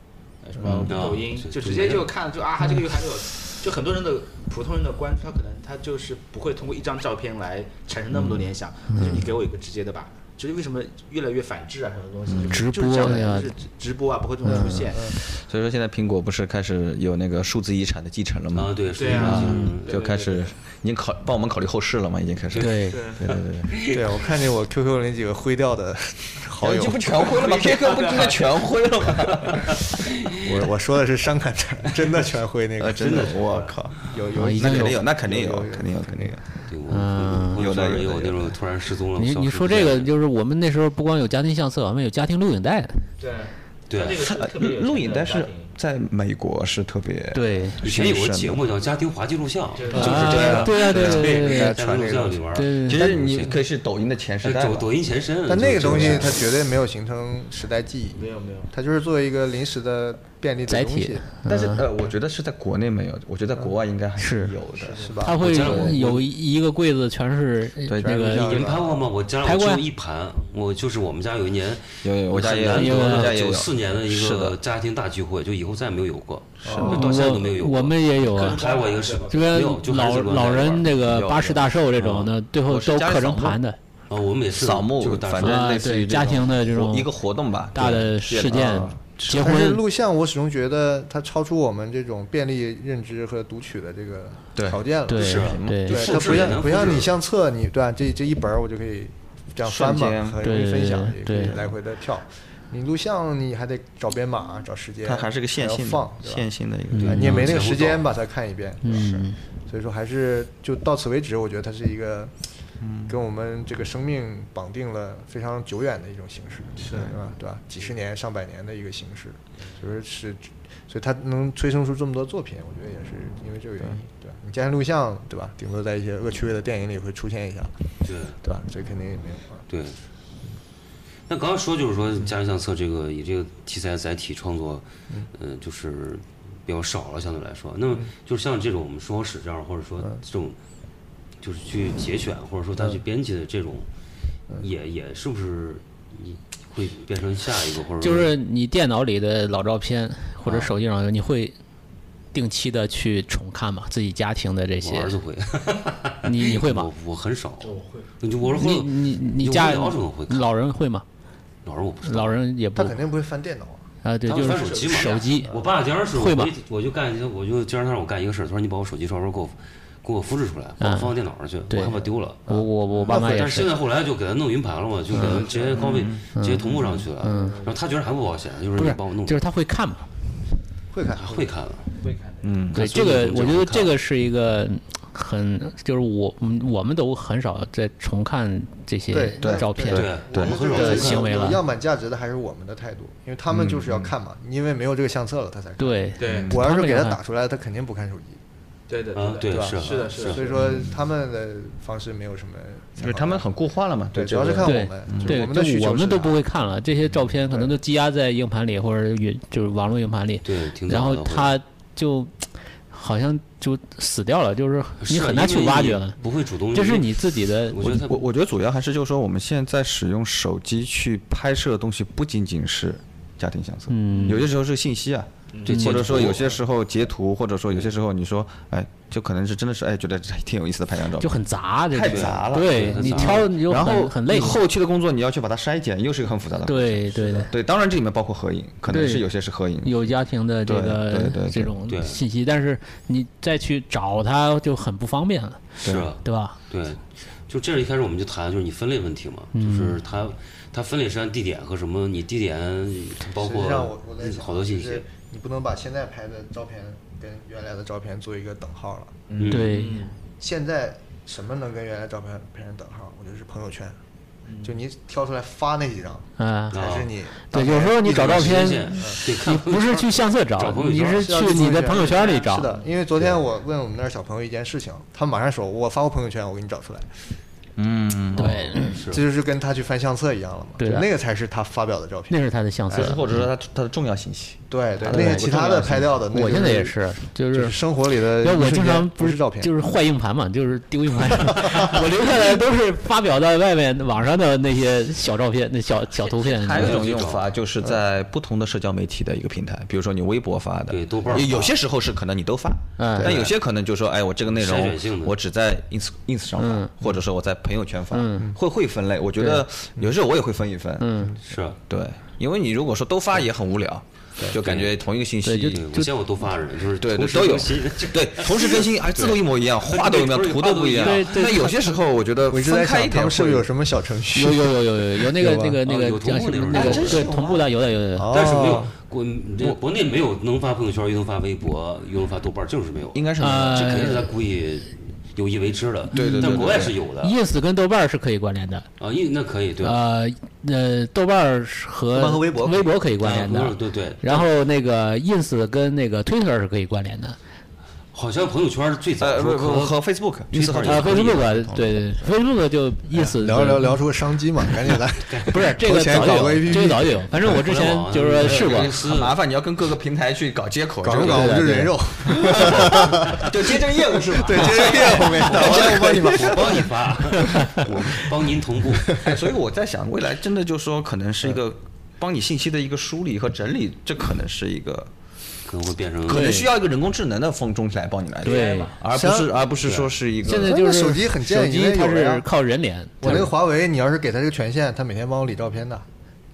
呃什么嗯抖音啊，就就直接就看就啊，他这个有还有，就很多人的普通人的关注，他可能他就是不会通过一张照片来产生那嗯么多联想，就是你给我一个直接的吧。就是为什么越来越反制啊，什么东西？嗯直就是这样播呀嗯的，就是直直播啊，不会这么出现。所以说现在苹果不是开始有那个数字遗产的继承了啊吗？对，对啊啊嗯，就开始已经考帮我们考虑后事了嘛，已经开始。对，对对 对，对我看见我 QQ 里几个灰掉的 好已友经，不全灰了 吗？QQ 不应该全灰了吗？我我说的是伤感展，啊真的全灰 那个， 呃，真的，我靠，有啊有已那经肯定有有，那肯定有，肯定有，肯定有。对嗯我朋友圈也有那种突然失踪了。你消失你说不见这个了就是我们那时候不光有家庭相册，我们有家庭录影带。对，对他这个呃特特别有录钱影的带家是庭在美国是特别，对，以前有个节目叫《家庭滑稽录像》， 就是对这啊样对啊，对啊对啊对啊对在家庭录像里玩儿。对其实你可以是抖音的呃前时代哎抖吧。抖音前身，但那个东就西是它绝对没有形成时代记忆，没有没有，它就是作为一个临时的便利的载东体西，但是呃，我觉得是在国内没有，我觉得在国外应该还嗯是有的。是它吧？会我家我有一个柜子全是对那全是个像你们拍过吗？我家里拍我过只呀有一盘，我就是我们家有一年，有有我家也有很难我家得也有九四年的一是个的家庭大聚会，就以后再也没有有过，我我到现在都没有有过。我们也有啊，拍过一个视就频，没跟有，就还老是轮老流玩人那个有八十大寿这种的，最后我是都家里刻成扫墓盘的。啊，我们也是扫就墓，是大反扫啊正类似对于这家种庭的这活种一个活动吧，大对的事件啊，结但是婚录像，我始终觉得它超出我们这种便利认知和读取的这个对条件了。对是啊对对，复它制不也像能不复像制你相册，你对吧？这这一本儿我就可以这样翻嘛瞬，间很容易分享，也可对以对对来回的跳。你录像你还得找编码、找时间，它还是个线要性的嗯放，对吧线性的一个。啊你也没那全个部时间走把它看一遍，嗯，所以说还是就到此为止。我觉得它是一个，跟我们这个生命绑定了非常久远的一种形式，是吧？对吧？几十年、上百年的一个形式，所以说是，所以它能催生出这么多作品，我觉得也是因为这个原因，对吧？你加上录像，对吧？顶多在一些恶趣味的电影里会出现一下，对对吧？这肯定也没有啊。对。那刚刚说就是说家庭相册这个以这个题材载体创作，呃，就是比较少了，相对来说。那嗯么就是像这种我们生活史这样，或者说这种就是去节选，或者说嗯他去编辑的这种，也也是不是你会变成下一个或者就是你电脑里的老照片或者手机上，你会定期的去重看嘛？自己家庭的这我些儿，子会，你你会吗 我？我很少，我会。你就我是你会你你有家无聊时候会看老人会吗？老人我不知道，老人也不他肯定不会翻电脑啊，啊，对，他就们是翻手机嘛，手机我爸经常是会吧我就我就干一些，我就经常让我干一个事儿，他说你把我手机照片给我给我复制出来，放嗯放到电脑上去，对我害怕丢了。我我我爸妈但也是现是，嗯在后来就给他弄云盘了嘛，就给他直接拷贝，直接同步上去了。然后他觉得还不保险，就是不你是帮我弄就，是他会看嘛？会看还会看了。会看的，嗯，对，所这以个你我就觉会得看这个是一个很，就是我嗯我们都很少在重看这些对对照片，对对我们对这我们个很行为了有样板价值的还是我们的态度，因为他们就是要看嘛，因为没有这个相册了，他才看。对嗯对我要他是们给要他看打出来，他肯定不看手机。对的啊对对的，是啊是的，是啊的所以说他们的方式没有什么参考价值，就是他们很固化了嘛，对，主这要个是看我对嗯们，嗯就是对，我们的需就求我们是都啥不会看了，这些照片可能都积压在硬盘里或者云就是网络硬盘里，对，挺然早后的会它就好像就死掉了，就是你是啊很难因去为挖你掘了，不会主动。这是你，自己的我觉得他我我觉得主要还是就是说，我们现在使用嗯手机去拍摄的东西，不仅仅是家庭相册，有些时候是信息啊，对，或者说有些时候截图，或者说有些时候你说，哎，就可能是真的是哎，觉得这还挺有意思的拍张照片，就很杂，这个太杂了对对你很杂挑你就然后很很累你。后期的工作你要去把它筛减，又是一个很复杂的。对对的，对，当然这里面包括合影，可能对是有些是合影，有家庭的这对对对个对这种对信息，但是你再去找他就很不方便了，是啊，对吧？对，就这是一开始我们就谈，就是你分类问题嘛，嗯就是它它分类是按地点和什么，你地点包实际括上我我在想，好多信就息是，你不能把现在拍的照片跟原来的照片做一个等号了。嗯，对，现在什么能跟原来照片拍成等号？我觉得是朋友圈，就你挑出来发那几张嗯啊，才是你。对，有时候你找照时片间，嗯对，你看不是去相册找找，朋友你圈是去你的朋友圈里找。是的，因为昨天我问我们那儿小朋友一件事情，他马上说：“我发过朋友圈，我给你找出来。嗯，对，是这就是跟他去翻相册一样了嘛。对的啊就那个才是他发表的照片。那是他的相还是册。或者说它它的重要信息，对对，对那些其他的拍掉的，那我就现在也，是，就就是是生活里的一那瞬间，我经常不是照片，就是坏硬盘嘛，就是丢硬盘。我留下来的都是发表在外面网上的那些小照片、那小小图片。还有一种用法就是在不同的社交媒体的一个平台，比如说你微博发的，对豆瓣儿有有发些时候是可能你都发，嗯但有些可能就说，哎，我这个 内筛容选性的我只在 ins ins 上嗯发，或者说我在朋友圈发嗯，会会分类，我觉得有时候我也会分一分，嗯，是啊，对，因为你如果说都发也很无聊，就感觉同一个信息对就对，我见过多发人，就是对同对时都有更新对，同时更新，哎，字都一模一样，画都一 样，对图都不一样对。对那有些时候我觉得我一直分在开一想他点们是不会是有什么小程序有？有有有有有那个有吧那个那哦个有叫同步什么那种那个哎真对同步的有的有的有的。但是没有哦国这国内没有能发朋友圈又能发微博又能发豆瓣儿，就是没有，应该是没有呃这肯定是他故意有意为之的，对对对但对国外是有的 ins 跟豆瓣儿是可以关联的，啊，因那可以对，呃呃，豆瓣儿是豆和瓣和微博微博可以关联啊的，对对，然后那个 ins 跟那个 Twitter 是可以关联的，好像朋友圈最早呃，的时候不可不能和 Facebook， Twitter 和也呃可以 Facebook 对对 Facebook 就 ins 哎聊聊聊出个商机嘛，赶紧来。不是这投个钱早搞就个有， APP 这个早就有。反正我之前就是说试过，很麻烦，你要跟各个平台去搞接口， 搞这着个搞着我就人 肉，就接这个业务是吧？对，这个业务没到，我来我帮你们。我帮你发， 我帮您同步。哎所以我在想，未来真的就说可能是一个帮你信息的一个梳理和整理，这可能是一个。可能会变成可能需要一个人工智能的风中来帮你来做对，而不是而不是说是一个现在就是手机很手建议因机为它有了是呀靠人脸，我那个华为，你要是给他这个权限，他每天帮我理照片的。